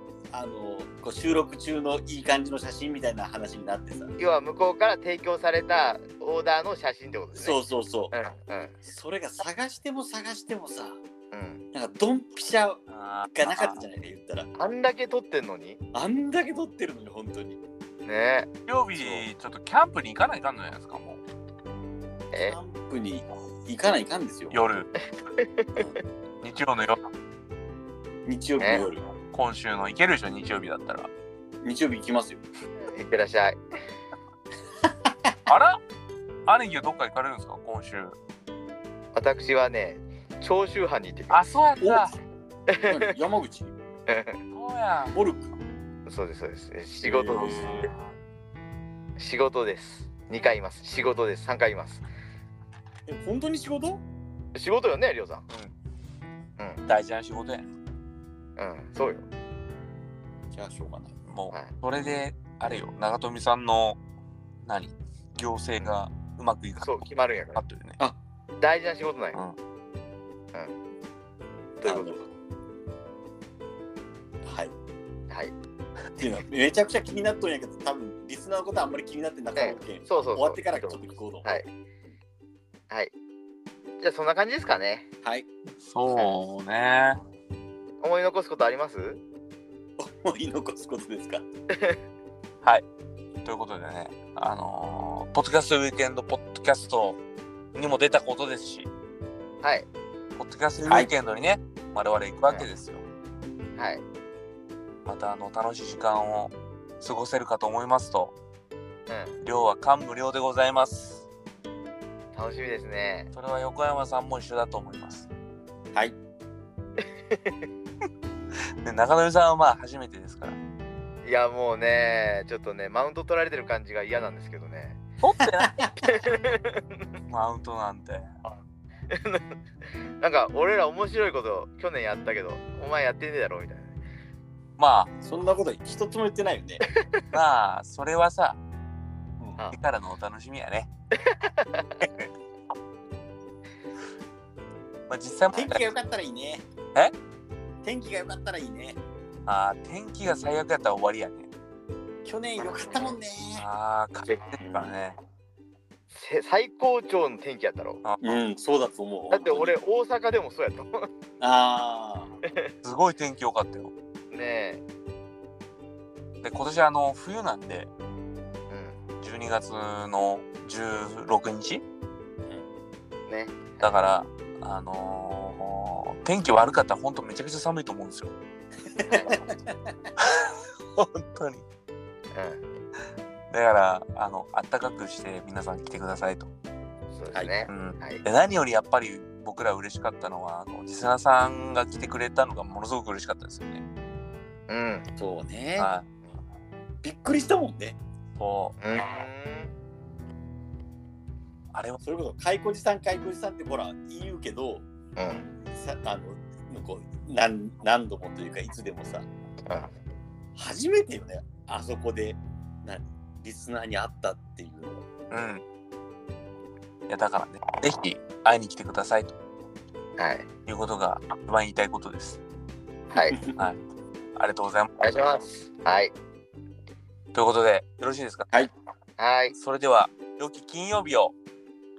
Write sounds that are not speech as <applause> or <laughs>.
あのこう収録中のいい感じの写真みたいな話になってさ。ん。要は向こうから提供されたオーダーの写真ってことですそね。うそうそう。う。うん。うん。それが探しても探してもさ、うん、なんかドンピシャあがなかったじゃないか言ったら。あんだけ撮ってんのにあんだけ撮ってるのに本当に。ね曜日ちょっとキャンプに行かないかんじゃないですかもうキえ。ャンプに行かないかんですよ。 <laughs> 夜日曜の夜日曜日の夜。今週の行けるでしょ日曜日だったら日曜日行きますよ。いってらっしゃい。あら兄貴はどっか行かれるんですか今週私はね、長州藩に行ってきまあそうやった何山口、そうやモルック。す。 <laughs> そうです、そうです。え仕事です。へ仕事です。2回います。仕事です。3回います。え、本当に仕事仕事よね、りょうさん。ー大事な仕事やうん、そうよ。じゃあしょうがない。もはいうそれであれよ長富さんの何行政がうまくいかそう、決まるんやかなからっ。たよね大事な仕事なんや。ということはい。はい。っていうのはめちゃくちゃ気になっとんやけど、多分リスナーのことはあんまり気になってなかったけん。そうそうそう。終わってからちょっと聞こうと。はい。はい。じゃあ、そんな感じですかね。はい。そうね思い残すことあります思い残すことですか。ということでねあのーポッドキャストウィークエンドポッドキャストにも出たことですしはい。ポッドキャストウィークエンドにね、我々行くわけですよ、はい。またあの楽しい時間を過ごせるかと思いますとう量は感無量でございますん。楽しみですね。それは横山さんも一緒だと思います <laughs> はい。で中野さんはまあ初めてですからいや、もうね、ちょっとね、マウント取られてる感じが嫌なんですけど <laughs> ね。取ってないマウントなんてなんか、俺ら面白いこと去年やったけど、お前やってねえだろみたいな。まあそんなこと一つも言ってないよね。まあそれはさうんあ次からのお楽しみ <laughs> やねまあ実際も天気が良かったらいいね。え天気が良かったらいいね。あー天気が最悪やったら終わりやね去年良かったもんね。ああ帰ってるからねせ最高潮の天気やったろ。うん、そうだと思う。だって俺、本大阪でもそうやったもん。当に。あすごい天気良かったよ <laughs> ねえ。で今年あの冬なんでう12月の16日ん。ね。だからあのー天気悪かったら本当めちゃくちゃ寒いと思う <laughs> んですよ本当にうだからあの暖かくして皆さん来てくださいと、ん。そうですねう。ん、はい。で何よりやっぱり僕ら嬉しかったのはあのリスナーさんが来てくれたのがものすごく嬉しかったですよねうん。あ、そうね。はいびっくりしたもんね。そううん。あれはそれこそ、かいこじさん、かいこじさんってほら、言うけど、うん。さあの、こう何何度もというか、いつでもさ、初めてよね、あそこで、なリスナーに会ったっていうのはうんいやだからねぜひ会いに来てくださいとはい。いうことが一番言いたいことですはい。ありがとうございますお願いします。はい。ということでよろしいですかはい。それでは良き金曜日を